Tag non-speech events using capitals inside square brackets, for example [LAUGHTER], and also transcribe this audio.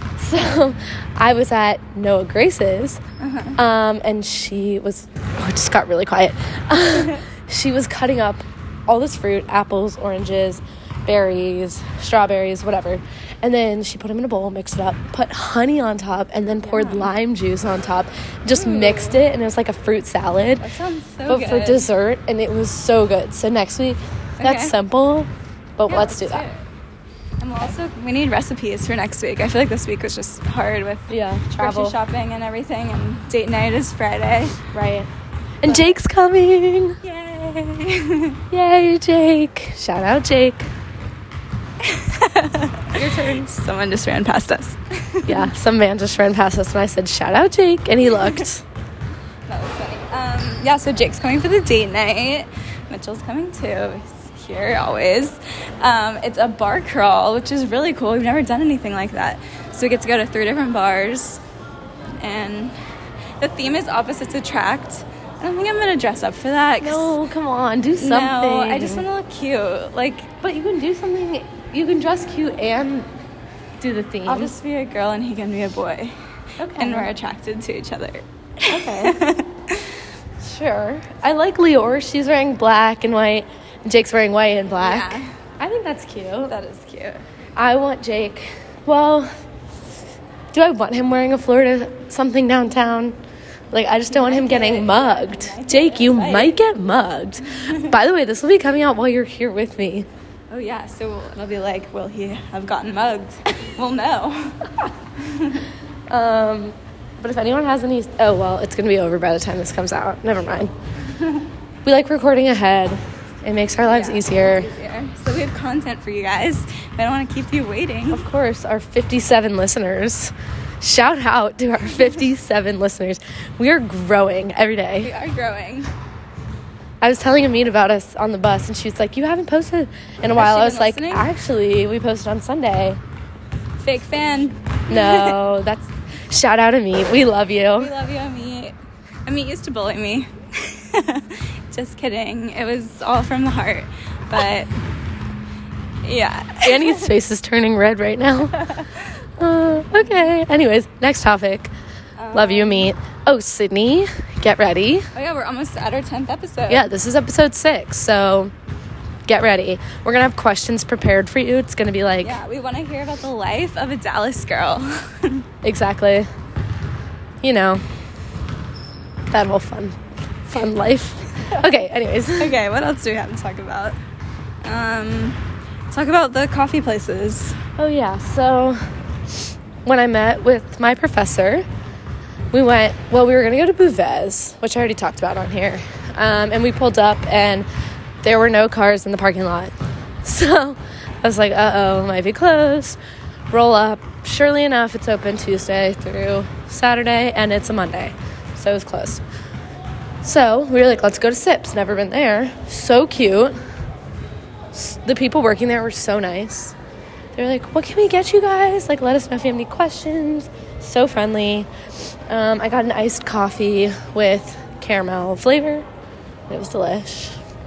So I was at Noah Grace's, Uh-huh. um, and she was, oh, it just got really quiet. Um, [LAUGHS] she was cutting up all this fruit apples, oranges, berries, strawberries, whatever. And then she put them in a bowl, mixed it up, put honey on top, and then poured lime juice on top. Just mixed it, and it was like a fruit salad. That sounds so but good. for dessert, and it was so good. So next week, that's Okay. simple, but Yeah, let's do that. it. I'm also we need recipes for next week. I feel like this week was just hard with Yeah, travel. grocery shopping and everything, and date night is Friday. Right. And Jake's coming. Yay! [LAUGHS] Yay, Jake. Shout out, Jake. Your turn. Someone just ran past us. Yeah, some man just ran past us and I said, Shout out, Jake. [LAUGHS] And he looked. That was funny. Um, yeah, so Jake's coming for the date night. Mitchell's coming too. He's here always. Um, it's a bar crawl, which is really cool. We've never done anything like that. So we get to go to three different bars, and the theme is opposites attract. I don't think I'm gonna dress up for that. 'cause- No, come on, do something. No, I just want to look cute. Like, But you can do something. You can dress cute and do the theme. I'll just be a girl and he can be a boy. Okay. and we're attracted to each other. Okay. sure. I like Lior. She's wearing black and white. Jake's wearing white and black. Yeah. I think that's cute. [LAUGHS] That is cute. I want Jake. Well, do I want him wearing a Florida something downtown? Like, I just don't want him getting mugged. Jake, you might get mugged. By the way, this will be coming out while you're here with me. Oh yeah, so it'll be like, will he have gotten mugged? well, no. Um, but if anyone has any, oh well, it's gonna be over by the time this comes out. [LAUGHS] Never mind. we like recording ahead. It makes our lives Yeah. easier. Easier. So we have content for you guys. I don't want to keep you waiting. Of course, our 57 listeners. Shout out to our 57 [LAUGHS] listeners. We are growing every day. We are growing. I was telling Amin about us on the bus, and she was like, "You haven't posted in a while." she I was been like, listening? "Actually, we posted [LAUGHS] on Sunday." Fake fan. No, that's shout out to me. We love We you. love you, Amit. Amit used to bully me. [LAUGHS] Just kidding. It was all from the heart. [LAUGHS] But yeah. Annie's face is turning red right now. Uh, okay. Anyways, next topic. love you, Amit. Oh, Sydney, get ready. Oh yeah, we're almost at our tenth episode. Yeah, this is episode six, so get ready. We're gonna have questions prepared for you. It's gonna be like Yeah, we want to hear about the life of a Dallas girl. [LAUGHS] exactly, you know, that whole fun, fun life. Okay. Anyways. okay, what else do we have to talk about? Um, talk about the coffee places. Oh, yeah. So when I met with my professor, we went, well, we were going to go to Bouvet's, which I already talked about on here. Um, and we pulled up, and there were no cars in the parking lot. [LAUGHS] So I was like, uh oh, might be closed. Roll up. Surely enough, it's open Tuesday through Saturday, and it's a Monday. So it was closed. So we were like, let's go to Sips. Never been there. So cute. S- The people working there were so nice. They were like, what can we get you guys? Like, let us know if you have any questions. So friendly. Um, I got an iced coffee with caramel flavor. It was delish.